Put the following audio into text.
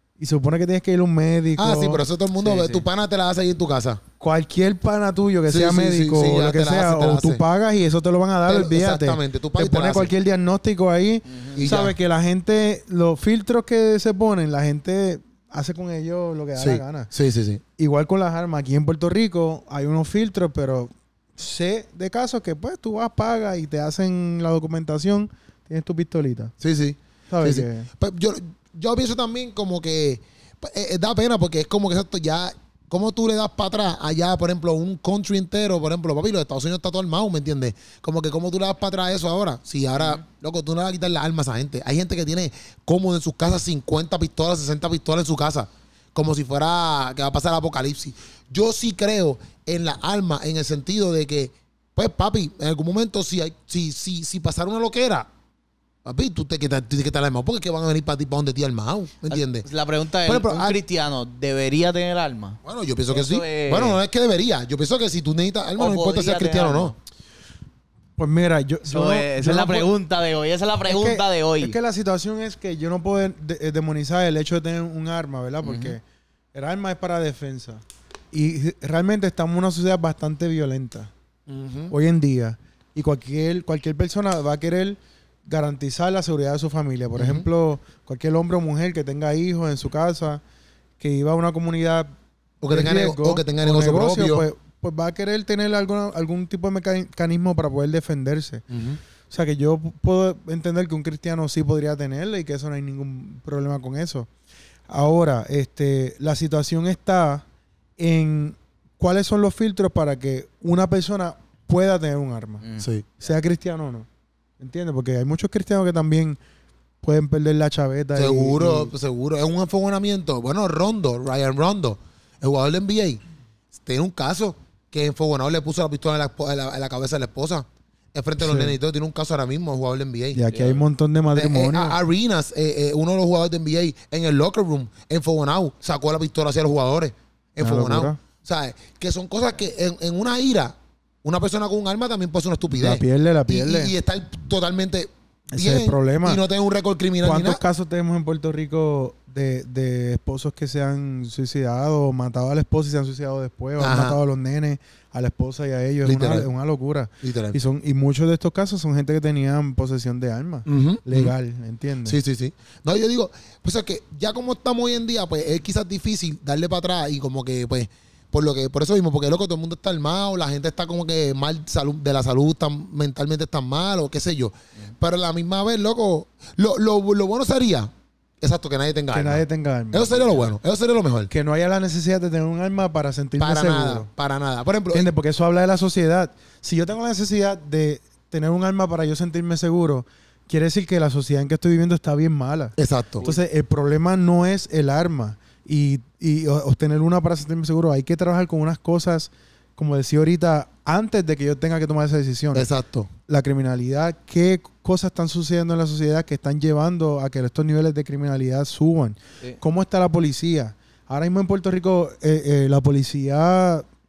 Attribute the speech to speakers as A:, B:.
A: Y se supone que tienes que ir a un médico.
B: Ah, sí, pero eso todo el mundo,
C: Sí,
B: ve,
C: sí.
B: tu pana te la hace ahí en tu casa.
A: Cualquier pana tuyo que
B: Sí,
A: sea
B: sí, sí,
A: médico
B: sí,
A: o
B: ya
A: lo que
B: te la
A: sea,
B: hace, te la
A: o tú
B: hace.
A: pagas y eso te lo van a dar,
B: Te lo-
A: olvídate.
B: exactamente, tú pagas y
A: Te
B: te la
A: pone
B: hace.
A: cualquier diagnóstico ahí.
B: Y
A: Sabes
B: ya.
A: que la gente, los filtros que se ponen, la gente hace con ellos lo que da
B: sí.
A: la gana.
B: sí, sí, sí.
A: Igual con las armas, aquí en Puerto Rico hay unos filtros, pero sé de casos que pues tú vas, pagas y te hacen la documentación, Tienes tu pistolita.
B: Sí, sí.
A: ¿Sabes
B: Sí, sí.
A: qué?
B: Pues yo, yo pienso también como que pues, eh, eh, da pena porque es como que exacto, ya, ¿cómo tú le das para atrás allá, por ejemplo, un country entero, por ejemplo, papi, los Estados Unidos está todo armado, ¿me entiendes? Como que cómo tú le das para atrás eso ahora. Si ahora, loco, tú no le vas a quitar las armas a esa gente. Hay gente que tiene cómodo en sus casas 50 pistolas, 60 pistolas en su casa. Como si fuera que va a pasar el apocalipsis. Yo sí creo en las armas en el sentido de que, pues papi, en algún momento si, hay, si, si, si pasara una loquera, Papi, tú te quedas, tienes que estar armado porque es que van a venir para ti, para donde ti armado. ¿Me entiendes?
C: Pues La pregunta es,
B: Pero, pero,
C: ¿un
B: ah-
C: cristiano debería tener alma?
B: Bueno, yo pienso que
C: Eso
B: sí.
C: es-
B: Bueno, no es que debería. Yo pienso que si tú necesitas arma,
C: O
B: no importa si
C: podría
B: eres cristiano o
C: tener
B: no.
A: Pues mira, yo.
C: Eso
A: yo no-
C: es-
A: yo
C: esa es
A: no
C: la
A: puedo-
C: pregunta de hoy, esa es la
A: Es que-
C: pregunta de hoy.
A: Es que la situación es que yo no puedo de- eh, demonizar el hecho de tener un arma, ¿verdad? Porque el arma es para defensa. Y realmente estamos en una sociedad bastante violenta hoy en día. Y cualquier, cualquier persona va a querer garantizar la seguridad de su familia. Por
B: Ujú.
A: ejemplo, cualquier hombre o mujer que tenga hijos en su casa, que iba a una comunidad
B: O que
A: de
B: tenga, nego-
A: riesgo,
B: o que tenga
A: o
B: negocio,
A: negocio,
B: propio.
A: Pues, pues va a querer tener alguna- algún tipo de meca- mecanismo para poder defenderse.
B: Ujú.
A: O sea, que yo p- puedo entender que un cristiano sí podría tenerla y que eso no hay ningún problema con eso. Ahora, este, la situación está en cuáles son los filtros para que una persona pueda tener un arma,
C: Mm.
B: Sí.
A: sea cristiano o no. ¿Entiendes? Porque hay muchos cristianos que también pueden perder la chaveta. y-
B: Seguro, pues,
A: y-
B: seguro. Es un enfogonamiento. Bueno, Rondo, Ryan Rondo, el jugador de NBA, tiene un caso que enfogonado le puso la pistola en la, espo- en la- en la cabeza de la esposa. Enfrente de los
A: Sí.
B: nenitos. Tiene un caso ahora mismo, el jugador de NBA.
A: y aquí hay un montón de
B: Eh, eh,
A: matrimonios.
B: a- Arenas, eh, eh, uno de los jugadores de NBA, en el locker room, enfogonado, sacó la pistola hacia los jugadores.
A: Una
B: Enfogonado.
A: Ah, locura.
B: O sea, que son cosas que en, en una ira, una persona con un arma también puede ser una estupidez.
A: La pierde, la
B: Y-
A: pierde.
B: Y, y estar totalmente
A: Ese es
B: bien.
A: el problema.
B: Y no tener un récord criminal ni
A: ¿Cuántos
B: nada.
A: casos tenemos en Puerto Rico de, de esposos que se han suicidado o matado a la esposa y se han suicidado después? O han
B: Ajá.
A: matado a los nenes, a la esposa y a ellos. Es una,
B: Literal.
A: es una locura.
B: Literal.
A: Y, son, y muchos de estos casos son gente que tenían posesión de armas.
B: Ujú.
A: Legal, ¿entiendes?
B: Mm. Sí, sí, sí. No, yo digo, pues es que ya como estamos hoy en día, pues es quizás difícil darle para atrás y como que, pues, por lo que, por eso mismo, porque loco, todo el mundo está armado, la gente está como que mal salud, de la salud, tan, mentalmente están mal o qué sé yo. Pero a la misma vez, loco, lo, lo- lo bueno sería, exacto, que nadie tenga
A: Que
B: arma.
A: nadie tenga armas.
B: Eso sería lo bueno, eso sería lo mejor.
A: Que no haya la necesidad de tener un arma para sentirme
B: Para
A: seguro.
B: nada, para nada. Por ejemplo,
A: ¿Entiendes? Porque eso habla de la sociedad. Si yo tengo la necesidad de tener un arma para yo sentirme seguro, quiere decir que la sociedad en que estoy viviendo está bien mala.
B: exacto.
A: Entonces, el problema no es el arma y, y o- obtener una para sentirme seguro. Hay que trabajar con unas cosas, como decía ahorita, antes de que yo tenga que tomar esa decisión.
B: Exacto.
A: La criminalidad, qué cosas están sucediendo en la sociedad que están llevando a que estos niveles de criminalidad suban.
C: Sí.
A: ¿Cómo está la policía? Ahora mismo en Puerto Rico, eh, eh, la policía